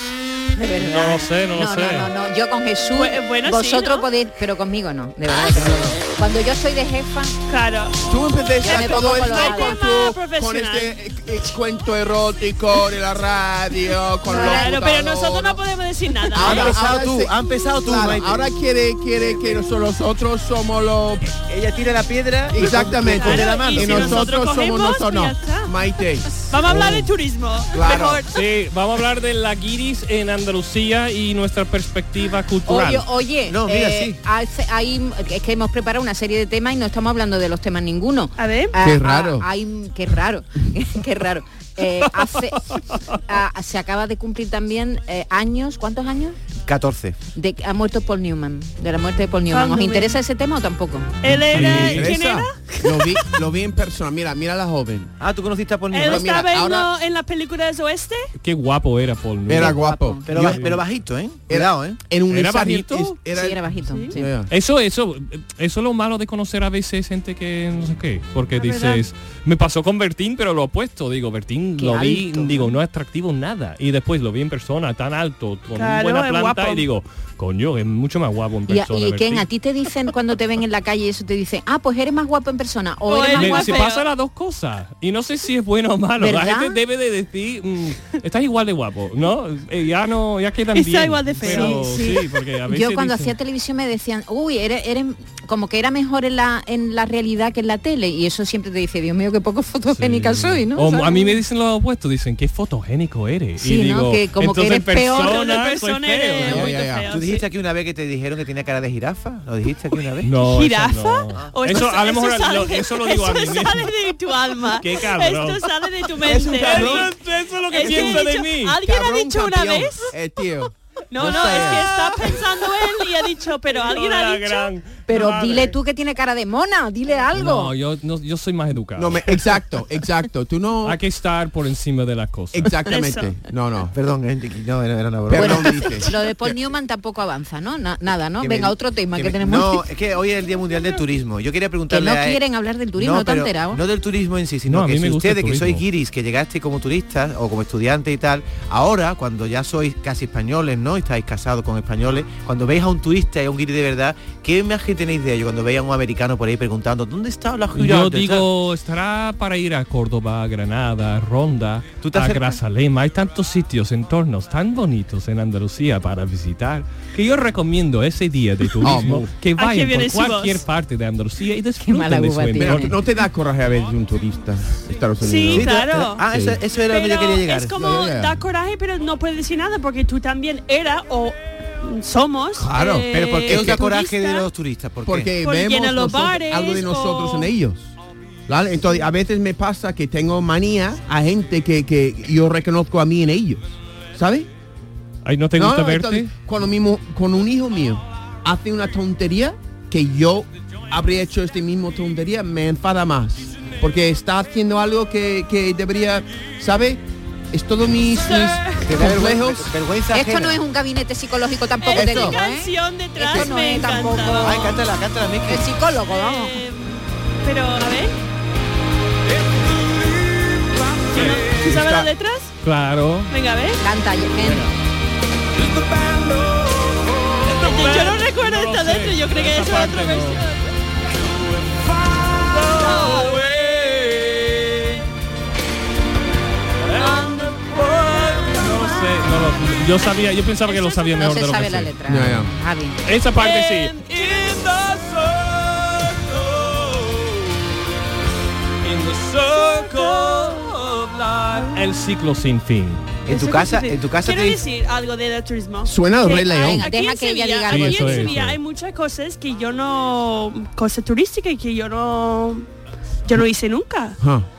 De verdad. No lo sé, no lo sé. No, no, no, yo con Jesús, Bu- Pues, bueno, sí, vosotros podéis, pero conmigo no, de verdad. que no. Cuando yo soy de jefa, claro. Tú empezaste Ya me a todo pongo esto colorada. con, Ay, tu- profesional. con este eh, eh, cuento erótico de la radio, con Claro, los pero nosotros no podemos decir nada. Ahora- ¿eh? ahora sí. Claro, Maite. ahora quiere, quiere que nosotros, nosotros somos los... Ella tira la piedra y Exactamente. con- con la mano. Y, Y si nosotros, pues nosotros somos cogemos, nosotros. pues ya No. Maite. Vamos a hablar de turismo. Claro. Mejor. Sí, vamos a hablar de la guiris en Andalucía y nuestra perspectiva cultural. oye, oye, No, mira, eh, sí. hace- hay- es que hemos preparado una serie de temas y no estamos hablando de los temas ninguno. A ver. Ah, Qué ah, raro. hay- qué raro, qué raro. Eh, hace- ah, se acaba de cumplir también eh, años, ¿cuántos años? 14. De que ha muerto Paul Newman, de la muerte de Paul Newman. ¿Os Ándame. interesa ese tema o tampoco? Él ¿Me interesa? Lo vi, lo vi en persona. Mira, mira la joven. Ah, tú conociste a Paul Pues Él estaba en, lo- en las películas oeste. Qué guapo era Paul. Newman. Era guapo. Pero, Yo- ba- pero bajito, ¿eh? Era, ¿eh? En un ¿Era examen- bajito? es- era- sí, era bajito. sí. Eso, eso, eso es lo malo de conocer a veces gente que no sé qué, porque dices, verdad. me pasó con Bertín, pero lo opuesto, digo, Bertín Qué lo vi, alto. digo, no es atractivo nada, y después lo vi en persona, tan alto, con Claro, buena es planta, guapo. y digo, coño, es mucho más guapo en Y, persona. y Bertín". Ken, a ti te dicen cuando te ven en la calle y eso te dicen, ah, pues eres más guapo en persona o, Me- eres más guapo. Eh, se pasa las dos cosas y no sé si es bueno o malo la ¿Verdad? gente debe de decir mm, estás igual de guapo no Eh, ya no ya quedan Está bien, igual de feo. pero Sí, sí, sí. porque a veces Yo cuando dicen- hacía televisión me decían, uy, eres, eres como que era mejor en la en la realidad que en la tele y eso siempre te dice, Dios mío, qué poco fotogénica soy, ¿no? O ¿Sabes? a mí me dicen lo opuesto, dicen qué fotogénico eres. Sí, y ¿no? digo, Que como que entonces eres peor, persona, de soy persona feo, eres ¿no? Ya, ya, ya. ¿Tú dijiste aquí una vez que te dijeron que tenía cara de jirafa? ¿Lo dijiste aquí una vez? No, ¿Jirafa? ¿O Eso a lo mejor sale- lo- eso lo digo a mí eso mismo. sale de tu alma. Qué cabrón. Esto sale de tu Es un mente. cabrón. Eso es lo que piensa he de dicho- mí. ¿Alguien Cabrón, ha dicho una campeón. vez? Eh, tío. No, No no, sé. es que está pensando él y ha dicho, pero alguien ha la dicho. gran- Pero Madre. dile tú que tiene cara de mona, dile algo. No, yo, no, yo soy más educado. No, me- exacto, exacto. Tú no. Hay que estar por encima de las cosas. Exactamente. Eso. No, no. Perdón, eh. gente, que no, era era una broma. Perdón, Lo de Paul Newman tampoco avanza, ¿no? Na- nada, ¿no? Que me- Venga, otro tema que, me- tenemos. No, es que hoy es el Día Mundial del Turismo. Yo quería que preguntarle no a él- quieren hablar del turismo, no, te has pero enterado. no del turismo en sí, sino No, a que mí me si gusta el ustedes que sois turismo. guiris, que llegasteis como turistas o como estudiantes y tal, ahora cuando ya sois casi españoles, ¿no? Estáis casados con españoles, cuando veis a un turista y a un guiri de verdad, ¿qué imagen tenéis de ellos cuando veis a un americano por ahí preguntando ¿dónde está la girata? Yo digo, estará para ir a Córdoba, a Granada, a Ronda, a acercas? Grazalema. Hay tantos sitios, entornos tan bonitos en Andalucía para visitar que yo recomiendo ese día de turismo mu. que Aquí vayan viene por su cualquier voz. parte de Andalucía y disfruten de su Pero entorno. no te da coraje a ver un turista. Estados Unidos. Sí, claro. Ah, Sí. Pero Es como da coraje, pero no puedes decir nada porque tú también era o somos. Claro, eh, pero ¿por qué os da coraje turista. de los turistas? ¿Por qué? porque Porque vemos llenan los nosotros- bares algo de o- nosotros en ellos. ¿vale? Entonces, a veces me pasa que tengo manía a gente que, que yo reconozco a mí en ellos. ¿Sabes? Ay, ¿no te gusta verte? cuando mismo, con un hijo mío hace una tontería que yo habría hecho este mismo tontería, me enfada más. Porque está haciendo algo que, que debería, ¿sabes? Es todo mis, mis complejos. Esto no es un gabinete psicológico tampoco, te Eso. digo, ¿eh? canción detrás Esto no me es encanta. tampoco. Ay, cántala, cántala, Miki. El psicólogo, vamos. Pero a ver. ¿Tú sabes las letras? Claro. Venga, a ver. Canta, Yo no recuerdo esta letra, yo creo que es la otra versión. No sé, no lo- yo sabía, yo pensaba que lo sabía No mejor se de lo sabe Ah, que la sé. Em, letra. Esa parte sí. El ciclo sin fin. En tu casa, en tu casa Quiero decir algo de la turismo. Suena Que Rey León. hay- Venga, aquí deja en que ella Sevilla- diga algo. aquí Sí, eso en es, Sevilla eso hay muchas cosas que yo no cosas turísticas que yo no yo no hice nunca.